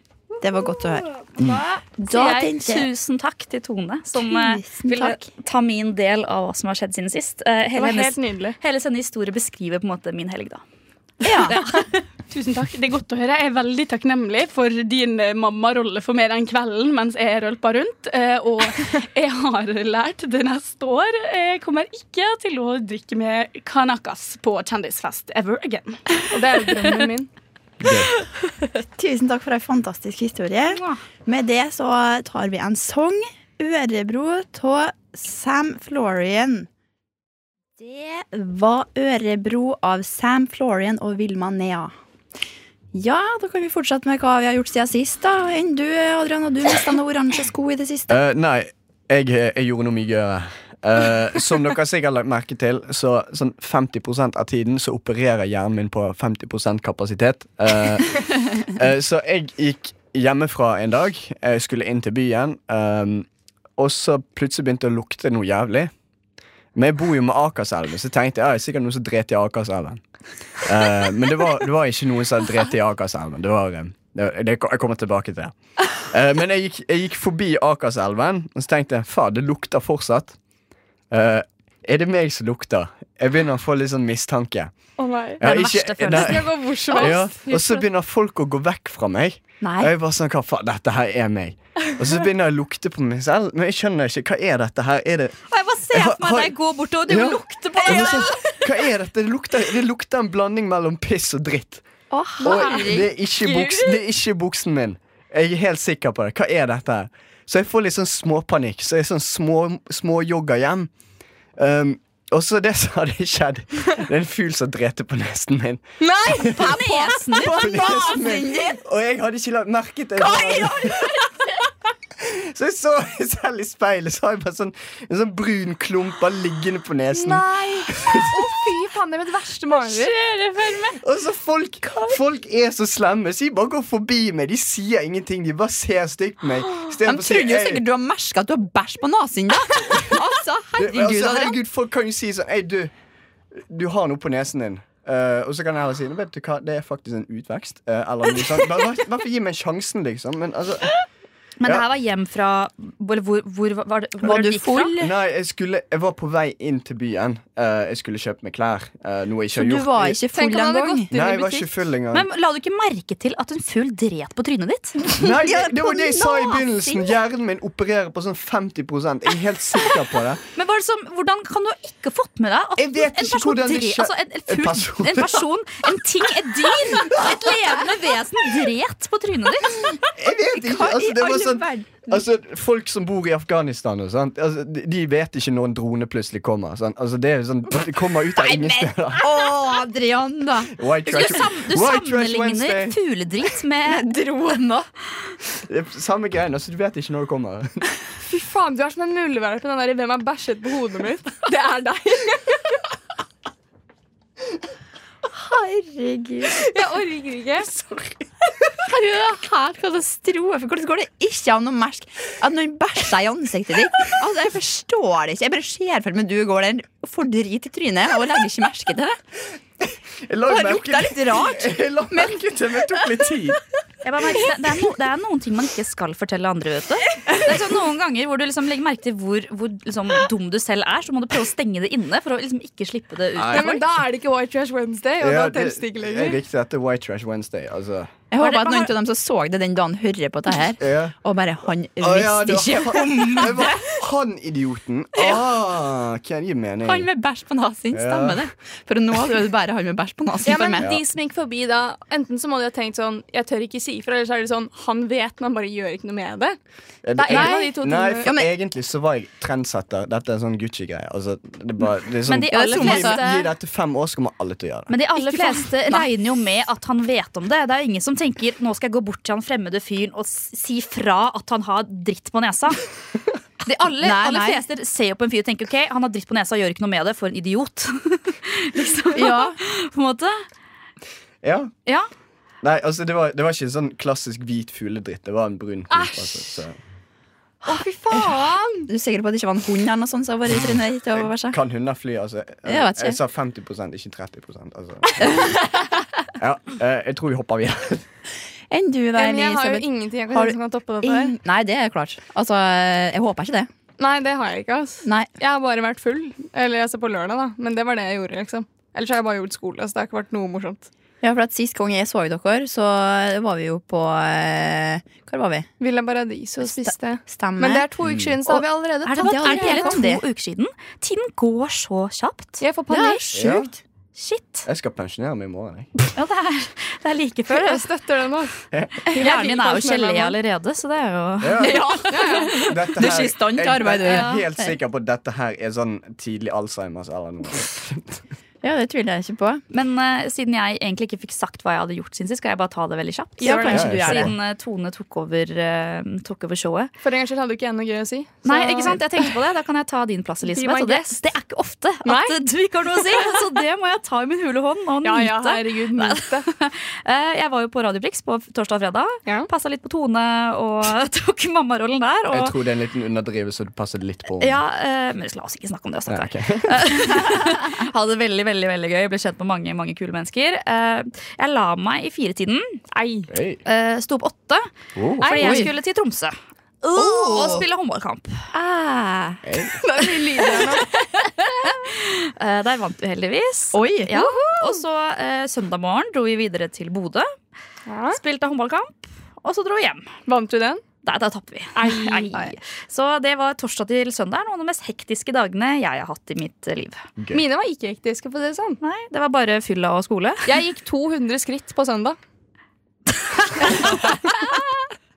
Det var godt å høre. Da Så jeg tenkte jeg tusen takk til Tone, som eh, Tusen ville takk. ta min del av hva som har skjedd siden sist. Eh, Det Hele var hennes, helt nydelig. hele sin historie beskriver på en måte min helg, da. ja, Tusen takk. Det er godt å høre. Jeg er veldig takknemlig for din eh, mammarolle for mer enn kvelden mens jeg rølpa rundt. Eh, Og jeg har lært det neste år. Jeg kommer ikke til å drikke med Kanakas på kjendisfest ever again. Og det er jo drømmen min. Tusen takk for ei fantastisk historie. Med det så tar vi en sang. 'Ørebro' av Sam Florian. Det var 'Ørebro' av Sam Florian og Vilma Nea. Ja, da kan vi fortsette med hva vi har gjort siden sist. da Enn du, Adrian, og du mista noen oransje sko i det siste. Eh, nei, jeg, jeg gjorde noe mye gøyere. Eh, som dere sikkert har lagt merke til, så sånn 50 av tiden så opererer hjernen min på 50 kapasitet. Eh, eh, så jeg gikk hjemmefra en dag. Jeg skulle inn til byen. eh, og så plutselig begynte det å lukte noe jævlig. Men jeg bor jo med Akerselven, så tenkte jeg ja, det er sikkert noen som dreit i Akerselven. Eh, men det var, det var ikke noen som dreit i Akerselven. Det var, eh, det, det, jeg kommer tilbake til det. Eh, men jeg gikk, jeg gikk forbi Akerselven, og så tenkte jeg faen, det lukter fortsatt. Eh, er det meg som lukter? Jeg begynner å få litt sånn mistanke. Å nei. Jeg har Den verste følelsen. nei. Det skal gå hvor som ja, helst. og så begynner folk å gå vekk fra meg. Og Nei. jeg bare sånn, hva faen, dette her er meg. Og så begynner jeg å lukte på meg selv, men jeg skjønner ikke. Hva er dette her? Er det jeg bare ser for meg Har- deg gå bort og du Ja. lukter på Jeg var sånn, Hva er dette? Det lukter, det lukter en blanding mellom piss og dritt. Å, Og det er ikke buksen, det er ikke buksen min. Jeg er helt sikker på det. Hva er dette her? Så jeg får litt sånn småpanikk. Så jeg sånn små, små jogger hjem. Um, og så det som hadde skjedd, det er en fugl som drepte på nesten min. Nei! På nesen din! På nesen min. Og jeg hadde ikke lagt merke til det. Så jeg så meg selv i speilet, så har jeg bare sånn, en sånn brun klump bare liggende på nesen. Å fy faen, det er mitt verste mareritt. Og så Altså, folk, folk er så slemme, så de bare går forbi meg. De sier ingenting. De bare ser stygt på meg. I stedet De for å si, trodde jo «Ei, sikkert du har merka at du har bæsj på nesen, da! Altså, du- herregud, altså, Adrian. herregud, folk kan jo si sånn Ei, du, du har noe på nesen din. Eh, og så kan jeg heller si «Nå vet du hva, det er faktisk en utvekst. eh, eller noe sånt. Bare, bare, bare gi meg sjansen, liksom. Men altså Men Ja. det her var hjem fra Hvor, hvor, hvor var det hvor Var du gikk fra? full? Nei, jeg, skulle, jeg var på vei inn til byen. Eh, jeg skulle kjøpe meg klær. eh, noe jeg ikke Så har du gjort. var i- ikke Tenk full om han hadde engang? gått inn Nei, i jeg var ikke butikk. full engang. Men la du ikke merke til at en full dret på trynet ditt? Nei, Ja, det var på det jeg sa i nasen. begynnelsen. Hjernen min opererer på sånn 50 Jeg er helt sikker på det. Men hva er det som, Hvordan kan du ikke ha fått med deg at Jeg vet en ikke person, hvordan det dre- skjer- altså en, en, En full, en, person. person. en ting, et dyr, et levende vesen dret på trynet ditt? Jeg vet ikke, Hva altså, i det var all sånn, verden? altså, Folk som bor i Afghanistan, og sånt, altså, de, de vet ikke når en drone plutselig kommer. Sånn. Altså, det, er jo sånn, det kommer ut av ingen steder. Å, Adrian, da! White Du, trash, sam, du white trash Wednesday. sammenligner fugledritt med Droner. Det er Samme greien. Altså, du vet ikke når det kommer. Fy faen, du er som en muldvarp med den der 'Hvem har bæsjet på hodet mitt?' Det er deg. Herregud. Jeg orker ikke. Herregud, det er helt katastrofe. Hvordan går det ikke an å merke at noen bæsjer i ansiktet ditt? Altså, Jeg forstår det ikke. Jeg bare ser for meg du går der og får drit i trynet og legger ikke merke til det. Jeg Og la det lukter litt rart. Jeg la merke til men det tok litt tid. jeg bare merker, det, det, er no, det er noen ting man ikke skal fortelle andre. vet du Det er sånn Noen ganger hvor du liksom legger merke til hvor, hvor liksom dum du selv er, så må du prøve å stenge det inne for å liksom ikke slippe det ut. Nei, men Da er det ikke White Trash Wednesday, og Ja, da telles det ikke det er lenger. riktig, dette er White Trash Wednesday. Altså. Jeg Var håper det- at noen av dem som så det den dagen, hører på det her. Ja. Og bare han Å, ja, det visste ikke var- Det var han idioten. Ah, hva gir mening? Han med bæsj på nesen, stemmer det? For nå er det bare han med bæsj på nesen Ja, for men meg. de som gikk forbi da Enten så må de ha tenkt sånn 'Jeg tør ikke si ifra', eller så er det sånn 'Han vet, men han bare gjør ikke noe med det'. Er Det er en av egentlig- de to Nei, tingene. for egentlig så var jeg trendsetter. Dette er en sånn Gucci-greie. Altså, det er bare, det er sånn, Men de aller gi, fleste- gi dette fem år, så kommer alle til å gjøre det. Men de aller fleste regner jo med at han vet om det. Det er jo ingen som tenker nå skal jeg gå bort til han fremmede fyren og s- si fra at han har dritt på nesa. De aller, Nei, aller nei. fleste ser jo på en fyr og tenker ok, han har dritt på nesa og gjør ikke noe med det. For en idiot. liksom, Ja. på en måte. Ja. Ja. Nei, altså, det var, det var ikke en sånn klassisk hvit fugledritt. Det var en brun klype. Altså, så- Å, fy faen! Du er sikker på at det ikke var en hund eller noe sånt som var i trynet ditt? og bæsja? kan hunder fly? Altså, Jeg vet ikke. sa 50 ikke 30 altså. Ja, eh, jeg tror vi hopper videre. Enn du da, Men jeg har jo Elisabeth? ingenting jeg Har kan du si som kan toppe dette her. Ingen- Nei, det er klart. Altså, jeg håper ikke det. Nei, det har jeg ikke, ass. Nei. Jeg har bare vært full. Eller altså på lørdag, da. Men det var det jeg gjorde, liksom. Ellers har jeg bare gjort skole, så det har ikke vært noe morsomt. Ja, for at Sist gang jeg så dere, så var vi jo på eh, Hvor var vi? Villa Paradiso spiste. Stemme. Men det er to uker siden, så da har vi allerede Er det, det er allerede det hele kom det? to uker siden? Tiden går så kjapt. Jeg får panikk. Sjukt. Shit. Jeg skal pensjonere meg i morgen. Jeg. Ja, det, er, det er like før. Jeg det. støtter det nå. Hjernen min er jo Jeg liker gelé oss mellom. allerede, så det er jo Ja. Dette Du her- er ikke i stand til arbeid, du. Jeg, jeg er helt sikker på at dette her er sånn tidlig Alzheimers eller noe. Ja, det tviler jeg ikke på. Men eh, siden jeg egentlig ikke fikk sagt hva jeg hadde gjort siden sist, skal jeg bare ta det veldig kjapt. Ja, kanskje Ja, du jeg er det. Siden eh, Tone tok over, eh, tok over showet. For en gangs skyld hadde du ikke jeg noe gøy å si. Så- Nei, ikke sant? Jeg tenkte på det. Da kan jeg ta din plass, my Elisabeth. Og det, det er ikke ofte at Nei. eh, du ikke har noe å si, så det må jeg ta i min hule hånd og nyte. Ja, ja, herregud, nyt det. Eh, Jeg var jo på Radioprix på torsdag og fredag. Ja. Passa litt på Tone og tok mammarollen der. Jeg Og tror det er en liten underdrivelse, du passer litt på. ja, eh, men la oss ikke snakke om det. Ja, Ja, ok. Hadde det veldig veldig, veldig gøy. Ble kjent med mange mange kule mennesker. Eh, Jeg la meg i firetiden. Ei. Hey. Eh, Sto opp åtte Oh. fordi jeg Oi. skulle til Tromsø. Og spille håndballkamp. Ah. Eh, Der vant vi heldigvis. Oi! Ja. Og så eh, søndag morgen dro vi videre til Bodø. Ja. Spilte håndballkamp, og så dro vi hjem. Vant du den? Der, der tapte vi. Ei, ei. Så det var torsdag til søndag. Noen av de mest hektiske dagene jeg har hatt i mitt eh, liv. Gøy. Mine var ikke hektiske, for å si det sånn. Nei, Det var bare fylla og skole. Jeg gikk 200 skritt på søndag.